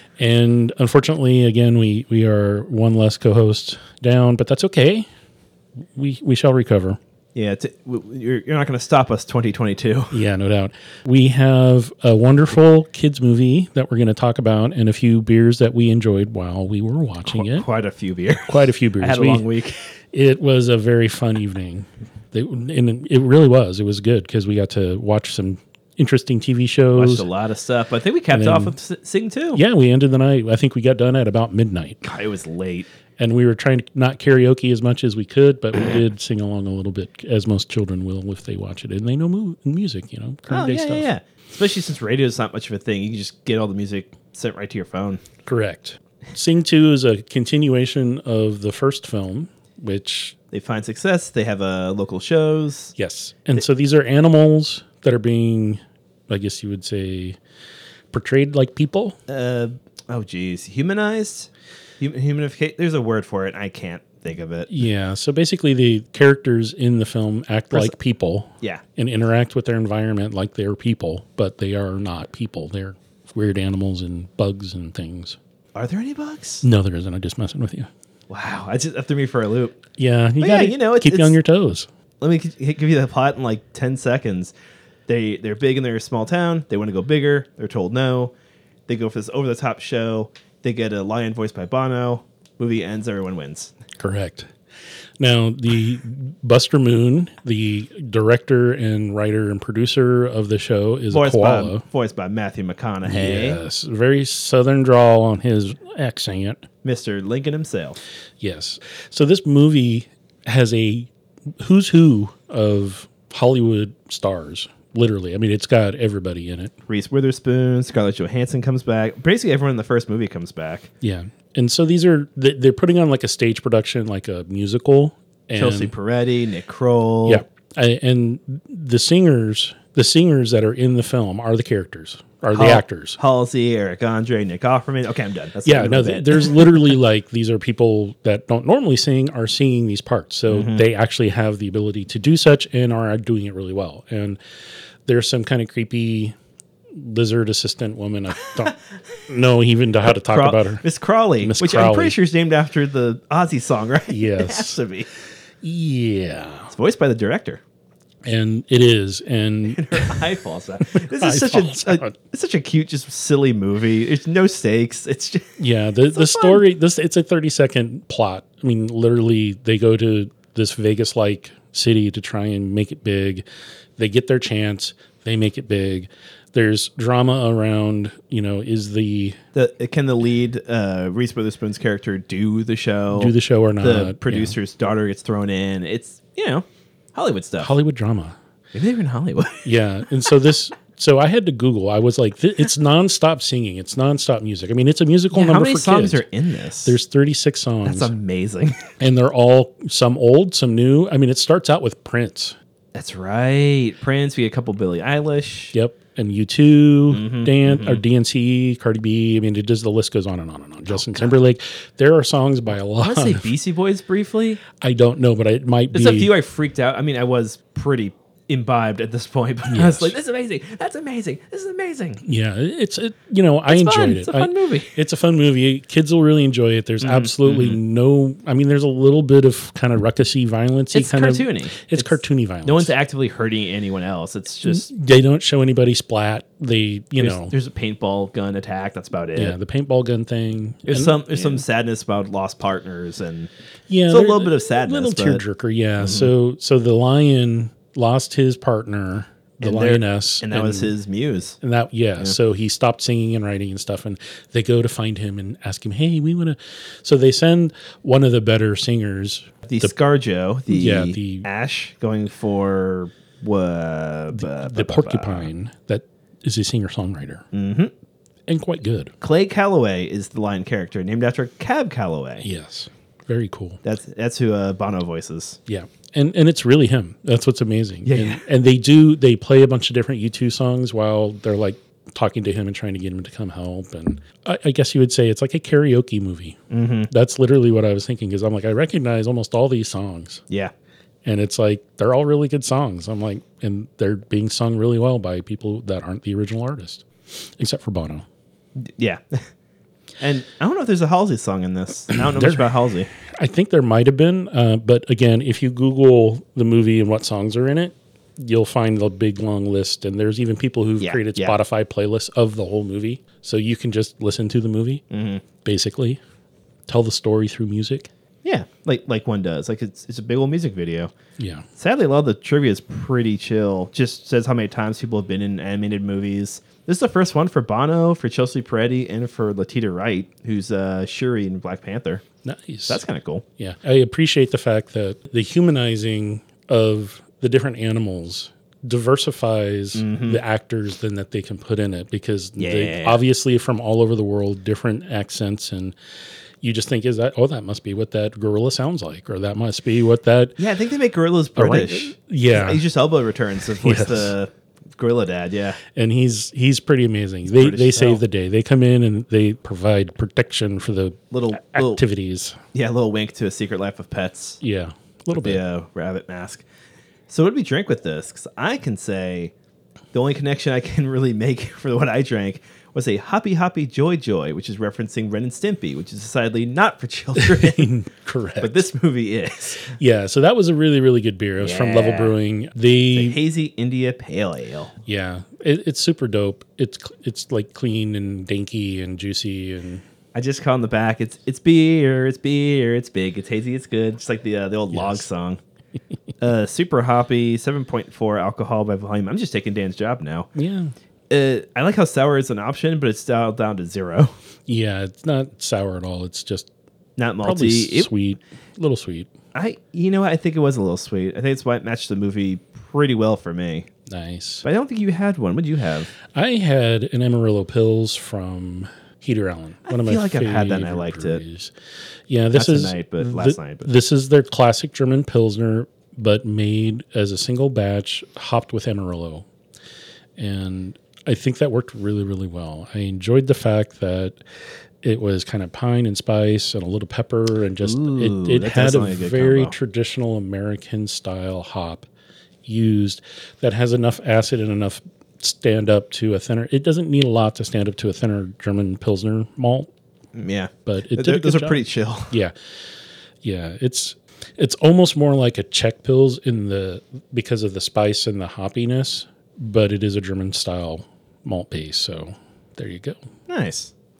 and unfortunately, again, we we are one less co-host down, but that's okay. We we shall recover. Yeah, it's, w- you're, you're not going to stop us 2022. Yeah, no doubt. We have a wonderful kids movie that we're going to talk about, and a few beers that we enjoyed while we were watching it. Quite a few beers. Quite a few beers. I had a We- long week. It was a very fun evening. They, and it really was. It was good because we got to watch some interesting TV shows. Watched a lot of stuff. but I think we capped off with S- Sing too. Yeah, we ended the night. I think we got done at about midnight, God, it was late. and we were trying to not karaoke as much as we could, but we did sing along a little bit, as most children will if they watch it and they know mu- music. You know, current Oh, day yeah, stuff. yeah, yeah. Especially since radio is not much of a thing. You can just get all the music sent right to your phone. Correct. Sing Two is a continuation of the first film, which They find success. They have uh, local shows. yes, and so these are animals that are being, I guess you would say, portrayed like people. Uh, oh, geez. Humanized? Hum- humanification? There's a word for it. I can't think of it. Yeah. So basically, the characters in the film act like people. Yeah. and interact with their environment like they're people, but they are not people. They're weird animals and bugs and things. Are there any bugs? No, there isn't. I'm just messing with you. Wow. I just that threw me for a loop. Yeah, you But yeah, gotta you know, it's- keep you on it's- your toes. let me g- give you the plot in like 10 seconds they they're big in their small town they want to go bigger they're told no they go for this over-the-top show they get a lion voiced by bono movie ends everyone wins Correct. Now, the Buster Moon, the director and writer and producer of the show, is voiced a by, koala. voiced by matthew mcconaughey Yes, very southern drawl on his accent. mr lincoln himself Yes. So this movie has a who's who of Hollywood stars, literally. I mean, it's got everybody in it. reese witherspoon scarlett johansson comes back basically everyone in the first movie comes back Yeah. And so these are they- they're putting on like a stage production, like a musical. And, chelsea peretti nick kroll Yeah. I, and the singers, the singers that are in the film are the characters, are the Hal- actors. halsey eric andre nick offerman okay i'm done That's Yeah, I'm no, done. th- there's literally like these are people that don't normally sing are singing these parts. So they actually have the ability to do such and are doing it really well. And there's some kind of creepy lizard assistant woman. I don't know even how to talk Craw- about her. Miss Crawley, Miss which I'm Crowley. pretty sure is named after the Ozzy song, right? it Yes. has to be. Yeah. It's voiced by the director. And it is. And Her eye falls out. This eye is such falls a, a out. it's such a cute, just silly movie. It's no stakes. It's just yeah, the, the fun. story, this it's a 30 second plot. I mean, literally, they go to this Vegas like city to try and make it big. They get their chance, they make it big. There's drama around, you know, is the the can the lead uh, Reese Witherspoon's character do the show? do the show or not? The Yeah. producer's daughter gets thrown in. It's you know Hollywood stuff. Hollywood drama. Maybe they were in Hollywood. Yeah. And so this, so I had to Google. I was like, th- it's nonstop singing, it's nonstop music. I mean, it's a musical number How many for songs kids. are in this? There's 36 songs. that's amazing. and they're all some old, some new. I mean, it starts out with Prince. that's right. Prince. We get a couple Billie Eilish. Yep, and U 2 Mm-hmm, Dan or DNC, E, Cardi B. I mean, it does the list goes on and on and on. Justin Timberlake. There are songs by a lot. I want to say Beastie Boys briefly. I don't know, but it might There's be. a few I freaked out. I mean, I was pretty imbibed at this point, but I Yes. was like, "This is amazing! That's amazing! This is amazing!" yeah, it's it, you know I enjoyed fun. it. It's a I- fun movie. Mm-hmm, It's a fun movie. Kids will really enjoy it. There's absolutely no. I mean, there's a little bit of kind of ruckusy, violencey. It's kind cartoony. Of, it's, It's- cartoony violence. No one's actively hurting anyone else. It's just they don't show anybody splat. They, you there's, know, there's a paintball gun attack. That's about it. yeah, the paintball gun thing. There's And- some there's some sadness about lost partners and Yeah, It's a there- little bit of sadness, little but- Mm-hmm. tearjerker. Yeah. So so the lion lost his partner, the and they're- lioness, and that was his muse. and that yeah, So he stopped singing and writing and stuff, and they go to find him and ask him, "Hey, we want to." So they send one of the better singers. The, Scarjo, the, Yeah, the- ash going for uh, The porcupine that is a singer songwriter, mm-hmm. and quite good. Clay Calloway is the lion character named after Cab Calloway. Yes, very cool. That's that's who uh, Bono voices. Yeah. And, and it's really him. That's what's amazing. Yeah, and, yeah. and they do they play a bunch of different U2 songs while they're like talking to him and trying to get him to come help. And I, I guess you would say it's like a karaoke movie. Mm-hmm. That's literally what I was thinking. Is I'm like I recognize almost all these songs. Yeah. And it's like they're all really good songs. I'm like, and they're being sung really well by people that aren't the original artist, except for Bono. Yeah. And I don't know if there's a Halsey song in this. I don't know much about Halsey. I think there might have been, uh, but again, if you Google the movie and what songs are in it, you'll find the big long list. And there's even people who've Yeah, created yeah. Spotify playlists of the whole movie, so you can just listen to the movie, Mm-hmm. basically, tell the story through music. Yeah, like like one does. Like it's it's a big old music video. Yeah, Sadly, a lot of the trivia is pretty chill. Just says how many times people have been in animated movies. This is the first one for Bono, for Chelsea Peretti, and for Latita Wright, who's uh, Shuri in Black Panther. nice. That's kind of cool. Yeah, I appreciate the fact that the humanizing of the different animals diversifies the actors then that they can put in it because they Mm-hmm. Yeah. obviously from all over the world different accents and you just think is that oh that must be what that gorilla sounds like or that must be what that Yeah, I think they make gorillas British. yeah He's just elbow returns of course Yes. the gorilla dad. Yeah, and he's he's pretty amazing they British they as hell. save the day they come in and they provide protection for the little little activities yeah, little wink to a Secret Life of Pets. yeah a little bit the uh, rabbit mask. So what did we drink with this? Because I can say the only connection I can really make for what I drank was a hoppy hoppy joy joy, which is referencing Ren and Stimpy, which is decidedly not for children, correct but this movie is Yeah, so that was a really really good beer. It was from Level Yeah. Brewing. The, a hazy India Pale Ale. yeah, it, it's super dope. It's cl- it's like clean and dainty and juicy and I just caught in the back. It's it's beer, it's beer, it's big, it's hazy, it's good. Just like the uh, the old log song. uh, super hoppy, seven point four alcohol by volume. I'm just taking Dan's job now. yeah, Uh, I like how sour is an option, but it's dialed down to zero. yeah. It's not sour at all. It's just not probably malty. It, sweet, a little sweet. I, you know, what? I think it was a little sweet. I think it's why it matched the movie pretty well for me. Nice. But I don't think you had one. What did you have? I had an Amarillo Pills from Heater Allen. One of feel like I've had that and I favorite liked it. breweries. Yeah, this Not is tonight, but thi- last night, but- This is their classic German Pilsner, but made as a single batch, hopped with Amarillo, and I think that worked really, really well. I enjoyed the fact that it was kind of pine and spice and a little pepper, and just Ooh, it, it that does had a sound like a good very combo. traditional American style hop used that has enough acid and enough stand up to a thinner. It doesn't need a lot to stand up to a thinner German Pilsner malt, Mm, Yeah, but it Th- did a good those are job. pretty chill. Yeah, yeah. It's it's almost more like a Czech Pils in the because of the spice and the hoppiness, but it is a German style malt base. So there you go. Nice.